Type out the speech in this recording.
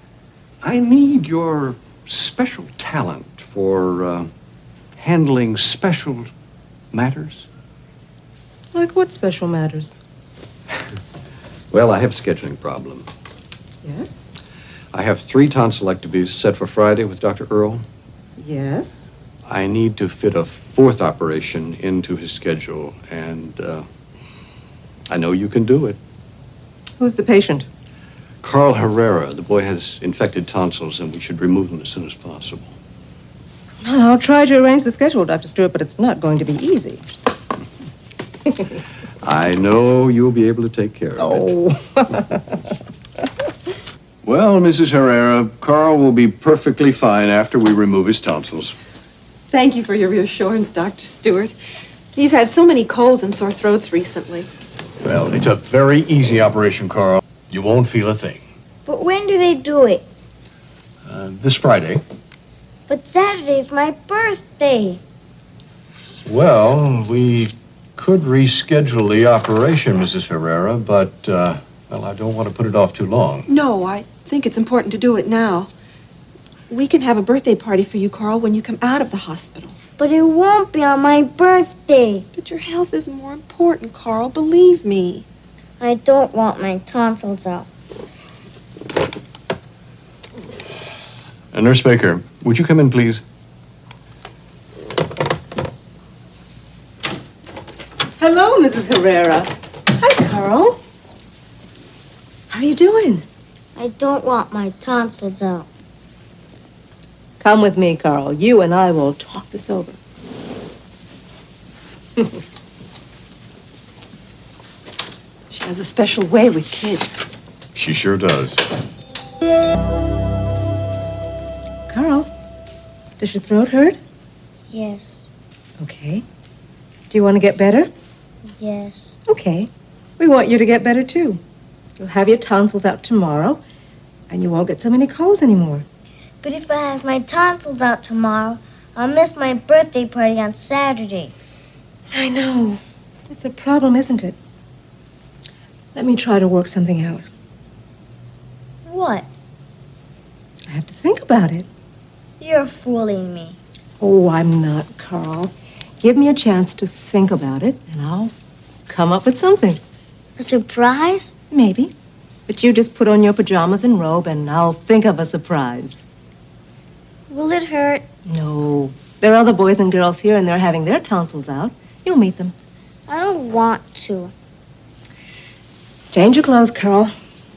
I need your special talent for uh, handling special matters. Like what special matters? Well, I have a scheduling problem. Yes. I have three tonsillectomies set for Friday with Dr. Earl. Yes. I need to fit a fourth operation into his schedule, and uh, I know you can do it. Who's the patient? Carl Herrera, the boy has infected tonsils, and we should remove them as soon as possible. Well, I'll try to arrange the schedule, Dr. Stewart, but it's not going to be easy. I know you'll be able to take care Oh, of it. Well, Mrs. Herrera, Carl will be perfectly fine after we remove his tonsils. Thank you for your reassurance, Dr. Stewart. He's had so many colds and sore throats recently. Well, it's a very easy operation, Carl. You won't feel a thing. But when do they do it? Uh, this Friday. But Saturday's my birthday. Well, we could reschedule the operation, Mrs. Herrera, but, uh, well, I don't want to put it off too long. No, I think it's important to do it now. We can have a birthday party for you, Carl, when you come out of the hospital. But it won't be on my birthday. But your health is more important, Carl. Believe me. I don't want my tonsils out. Uh, Nurse Baker, would you come in, please? Hello, Mrs. Herrera. Hi, Carl. How are you doing? I don't want my tonsils out. Come with me, Carl. You and I will talk this over. She has a special way with kids. She sure does. Carl, does your throat hurt? Yes, Okay. Do you want to get better? yes. Okay. We want you to get better, too. You'll have your tonsils out tomorrow, and you won't get so many colds anymore. But if I have my tonsils out tomorrow, I'll miss my birthday party on Saturday. I know. It's a problem, isn't it? Let me try to work something out. What? I have to think about it. You're fooling me. Oh, I'm not, Carl. Give me a chance to think about it, and I'll come up with something. A surprise? Maybe. But you just put on your pajamas and robe, and I'll think of a surprise. Will it hurt? No. There are other boys and girls here, and they're having their tonsils out. You'll meet them. I don't want to. Change your clothes, Carl.